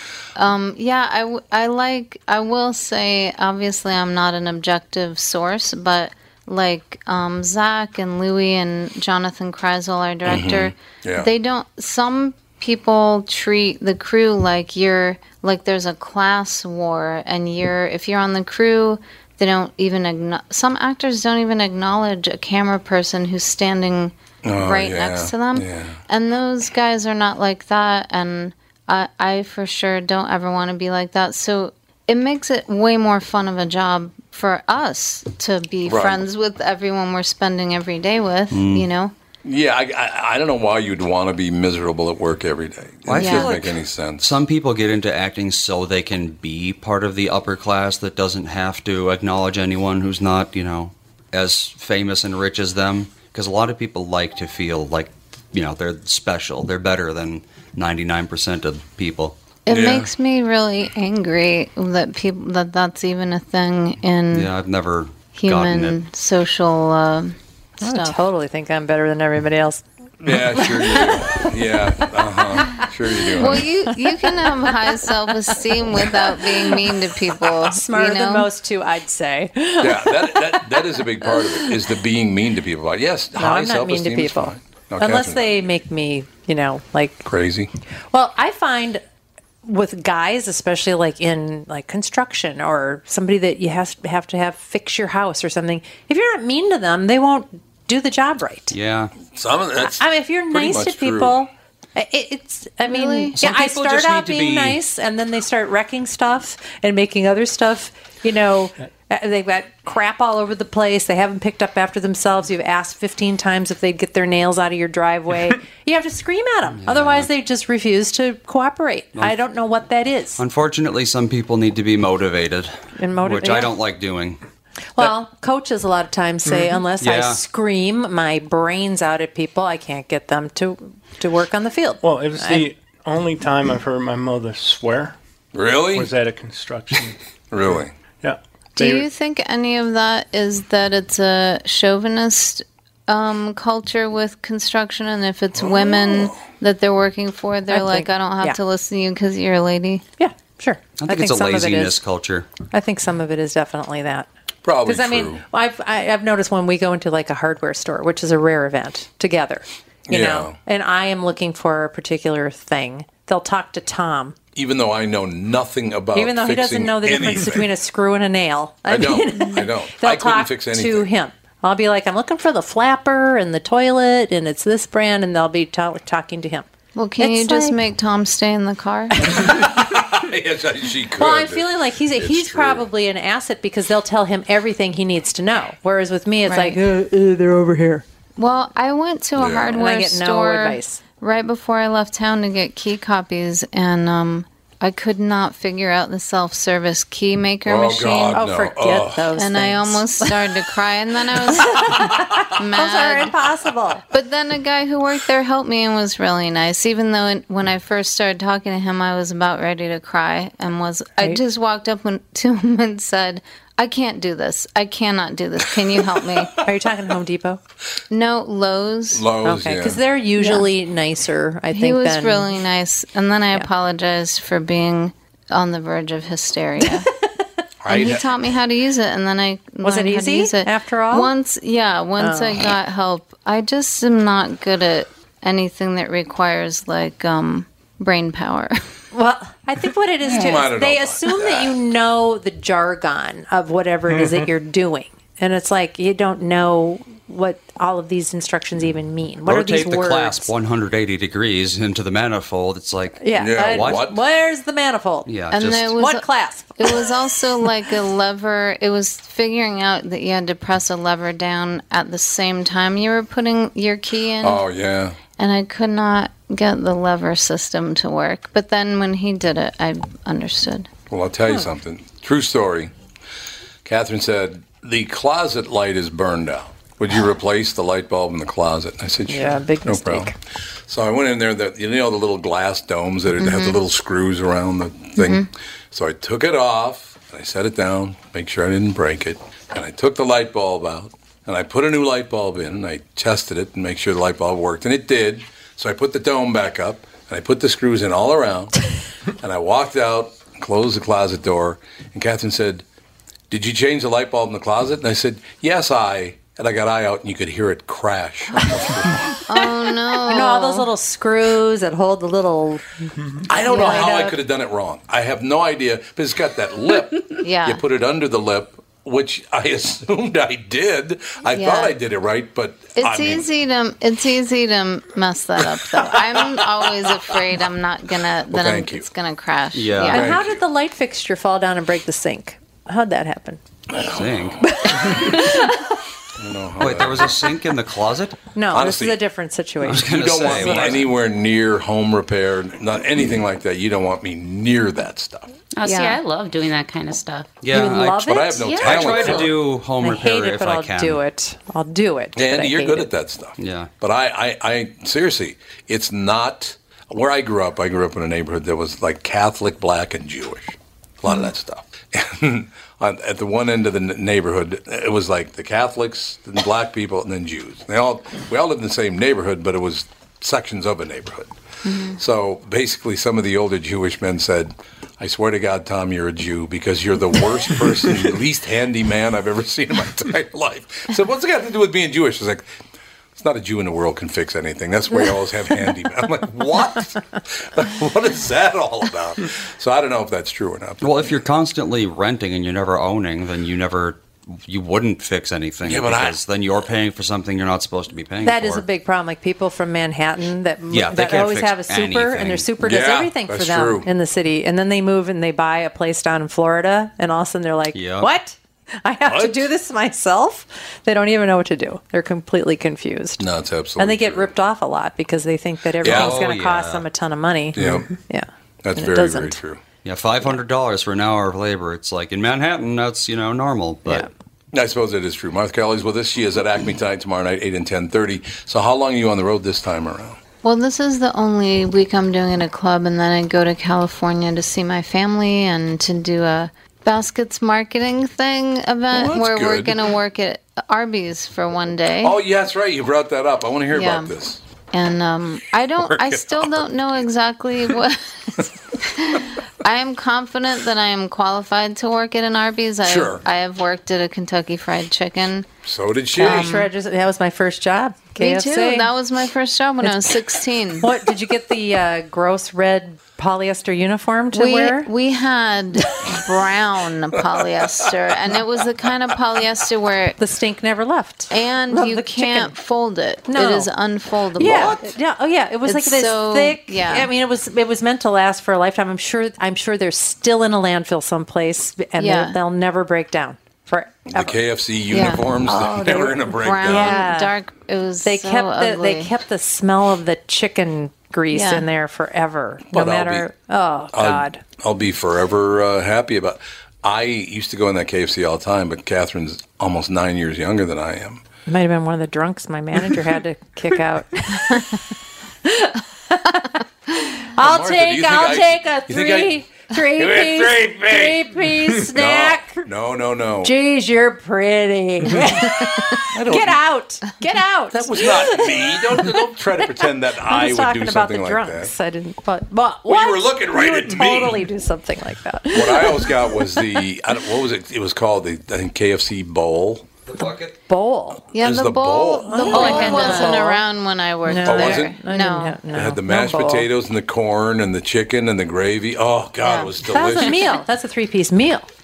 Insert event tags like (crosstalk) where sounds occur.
Um, Yeah, I, w- I like, I will say, obviously, I'm not an objective source, but like um, Zach and Louie and Jonathan Kreisel, our director, Mm-hmm. Mm-hmm. Yeah. they don't, some people treat the crew like you're, like there's a class war, and you're, if you're on the crew, they don't even, agno- some actors don't even acknowledge a camera person who's standing right Oh, yeah, next to them. yeah. And those guys are not like that. And I, I for sure don't ever want to be like that. So it makes it way more fun of a job for us to be Right. Mm. friends with everyone we're spending every day with, you know? Yeah, I, I, I don't know why you'd want to be miserable at work every day. It I doesn't feel make like- any sense. Some people get into acting so they can be part of the upper class that doesn't have to acknowledge anyone who's not, you know, as famous and rich as them. Because a lot of people like to feel like, you know, they're special. They're better than 99% of people. It Yeah. makes me really angry that people that that's even a thing in Yeah, I've never gotten Mm. it. human social uh, I stuff. Oh, totally think I'm better than everybody else. Yeah, sure you do. Yeah, uh Um, (laughs) huh. Sure you do. Well, you you can have high self esteem without being mean to people. Smarter you know? than most, too, I'd say. No, yeah, that, that, that is a big part of it, is the being mean to people. Like, yes, high I'm not mean to self-esteem is people. fine. No, Unless Catherine's they make me, you know, like, Crazy. well, I find with guys, especially like in like construction or somebody that you have have to have fix your house or something. If you're not mean to them, they won't do the job right. Yeah. Some of that's I mean, if you're pretty nice to much true. people, i- it, it's. I mean, yeah, Some I people start just out need to being be- nice, and then they start wrecking stuff and making other stuff. You know, uh, they've got crap all over the place. They haven't picked up after themselves. You've asked 15 times if they'd get their nails out of your driveway. you have to scream at them, otherwise they just refuse to cooperate. Well, I don't know what that is. Unfortunately, some people need to be motivated, And motiv- which I yeah. don't like doing. Well, coaches a lot of times say, Mhm. unless I Yeah. scream my brains out at people, I can't get them to to work on the field. Well, it was I- the only time I've heard my mother swear. Really? Was at a construction. (laughs) really? Yeah. Do They- you think any of that is that it's a chauvinist um, culture with construction, and if it's women that they're working for, they're Oh. I like, think- I don't have yeah. to listen to you because you're a lady. Yeah, sure. I think, it's a laziness culture. I think some of it is definitely that. Probably Because I mean, true. I've I, I've noticed when we go into like a hardware store, which is a rare event together, you Yeah. know, and I am looking for a particular thing, they'll talk to Tom, Even though I know nothing about even though he doesn't fixing know the difference anything. between a screw and a nail. (laughs) I, mean, don't. I don't. (laughs) they'll I couldn't talk fix to anything. him. I'll be like, I'm looking for the flapper and the toilet, and it's this brand, and they'll be ta- talking to him. Well, can It's you just like- make Tom stay in the (laughs) car? yes, I- she could. Well, I'm feeling like he's It's he's true. probably an asset because they'll tell him everything he needs to know. Whereas with me, it's Right. like uh, uh, they're over here. Well, I went to a Yeah. hardware And I get no store advice. right before I left town to get key copies, and um, I could not figure out the self-service key maker Oh, machine. God, Oh, no. forget Ugh. those And I things. (laughs) almost started to cry, and then (laughs) I was mad. Those are impossible. But then a guy who worked there helped me and was really nice. Even though it, when I first started talking to him, I was about ready to cry and was. I Right. just walked up and- (laughs) to him and said, "I can't do this. I cannot do this. Can you help me?" (laughs) Are you talking Home Depot? No, Lowe's. Lowe's, okay, yeah. because they're usually nicer. I think he was than- really nice, and then I apologized for being on the verge of (laughs) hysteria. and he taught me how to use it, and then I Was it learned how to easy use it. after all? Once, yeah, once Oh. I got help, I just am not good at anything that requires like um, brain power. (laughs) Well, I think what it is too. Hmm, I don't Is know they about assume that. you know the jargon of whatever it is that Mhm. you're doing, and it's like you don't know what all of these instructions even mean. What Rotate are these the words? clasp 180 degrees into the manifold. It's like, Yeah. I- Where's the manifold? Yeah, And just there was What clasp? It was also like a lever. It was figuring out that you had to press a lever down at the same time you were putting your key in. Oh yeah. and I could not get the lever system to work. But then when he did it, I understood. Well, I'll tell you Huh. something. True story. Catherine said the closet light is burned out. Would (sighs) you replace the light bulb in the closet? And I said, sure. Yeah, big no mistake. problem. So I went in there. That you know the little glass domes that have the Mhm. little screws around the thing. Mhm. So I took it off. And I set it down, make sure I didn't break it, and I took the light bulb out. And I put a new light bulb in and I tested it and make sure the light bulb worked. And it did. So I put the dome back up and I put the screws in all around. and I walked out, closed the closet door. And Catherine said, Did you change the light bulb in the closet? And I said, Yes, I. And I got I out and you could hear it crash. Oh no! (laughs) You know all those little screws that hold the little. I don't know light how I up. could have done it wrong. I have no idea. But it's got that (laughs) lip. Yeah. You put it under the lip, which I (laughs) assumed I did. I Yeah. thought I did it right, but It's I mean, easy to it's easy to mess that up (laughs) though. I'm always afraid I'm not gonna Well, that I'm, thank you. it's gonna crash. And how did the light fixture fall down and break the sink? How'd that happen? (laughs) sink. Wait, there was a sink in the closet? No, Honestly, this is a different situation. You don't want me what- anywhere near home repair, not anything like that. You don't want me near that stuff. Oh, see, Yeah. I love doing that kind of stuff. Yeah, I- but I have no Yeah. talent. (laughs) I try to for do home I repair hate it, if but I I'll can. do it. I'll do it. Yeah, but I Andy, you're hate good it. at that stuff. Yeah. But I, I, I, seriously, it's not where I grew up. I grew up in a neighborhood that was like Catholic, black, and Jewish. A lot of that stuff. (laughs) And on, at the one end of the n- neighborhood, it was like the Catholics, then black people, and then Jews. They all, we all lived in the same neighborhood, but it was sections of a neighborhood. So basically, some of the older Jewish men said, I swear to God, Tom, you're a Jew because you're the worst person, (laughs) least handy man I've ever seen in my entire life. So, what's it got to do with being Jewish? It's like, It's not a Jew in the world can fix anything. That's why you always have handy. I'm like, what? (laughs) what is that all about? So I don't know if that's true or not. Well, if you're constantly renting and you're never owning, then you never you wouldn't fix anything Yeah, but I- because then you're paying for something you're not supposed to be paying That for. is a big problem. Like people from Manhattan that Yeah, they that can't always fix have a super, anything. and their super does Yeah, everything for that's them true. in the city, and then they move and they buy a place down in Florida, and all of a sudden they're like, Yeah. "What? (laughs) I have to do this myself." They don't even know what to do. They're completely confused, No, it's absolutely. and they get ripped off a lot because they think that everything's Oh, going to cost yeah. them a ton of money. yeah, That's And it very, very doesn't. true. Yeah, five hundred dollars for an hour of labor. It's like in Manhattan, that's you know normal. But I suppose it is true. Martha Kelly's with us. She is at Acme tonight, tomorrow night, eight and ten thirty. So how long are you on the road this time around? Well, this is the only week I'm doing it at a club, and then I go to California to see my family and to do a baskets marketing thing event that's where we're good. going to work at Arby's for one day. Oh, yeah, that's right. You brought that up. I want to hear Yeah. about this. And um, I don't, Work I it still don't know exactly what. I am confident that I am qualified to work at an Arby's. I, Sure. I have worked at a Kentucky Fried Chicken. So did she? Wow, Shredders- that was my first job. KFC. Me too. That was my first job when I was 16. What did you get the uh, gross red polyester uniform (laughs) to we, wear? We had (laughs) brown polyester, and it was the kind of polyester where the stink never left, and Love you the chicken. can't fold it. No. It is unfoldable. Yeah, yeah, oh yeah. It was It's like this so- thick. yeah. I mean, it was it was meant to last for a lifetime. I'm sure. I'm sure they're still in a landfill someplace, and Yeah. they'll, they'll never break down for. The KFC Yeah. uniforms. Oh, they're they (laughs) never were going to break brown, down. dark. It was They so kept the, they ugly. kept the smell of the chicken grease Yeah. in there forever, But no I'll matter. be- oh God. I'll, I'll be forever uh, happy about. I used to go in that KFC all the time, but Catherine's almost nine years younger than I am. It might have been one of the drunks my manager (laughs) had to kick out. I'll Martha, do you take think I'll I- take a you think I- three three Give me piece a three (laughs) piece snack. No, no, no. no. Geez, (laughs) you're pretty. don't- (laughs) Get out. Get out. That was not (laughs) me. Don't, don't try to pretend that I, I was would talking do about the something like drunks. that. I didn't. But, but Well, you what? were looking right You would at me. totally do something like that. What I always got was the I don't, what was it? It was called the I think KFC bowl. Bowl. Yeah, There's the, the bowl. bowl. The Oh, bowl I had the wasn't bowl. around when I worked No. Oh, there. was it? No. it had the mashed bowl. potatoes and the corn and the chicken and the gravy. Oh God, it was delicious. That was a meal. That's a three piece meal.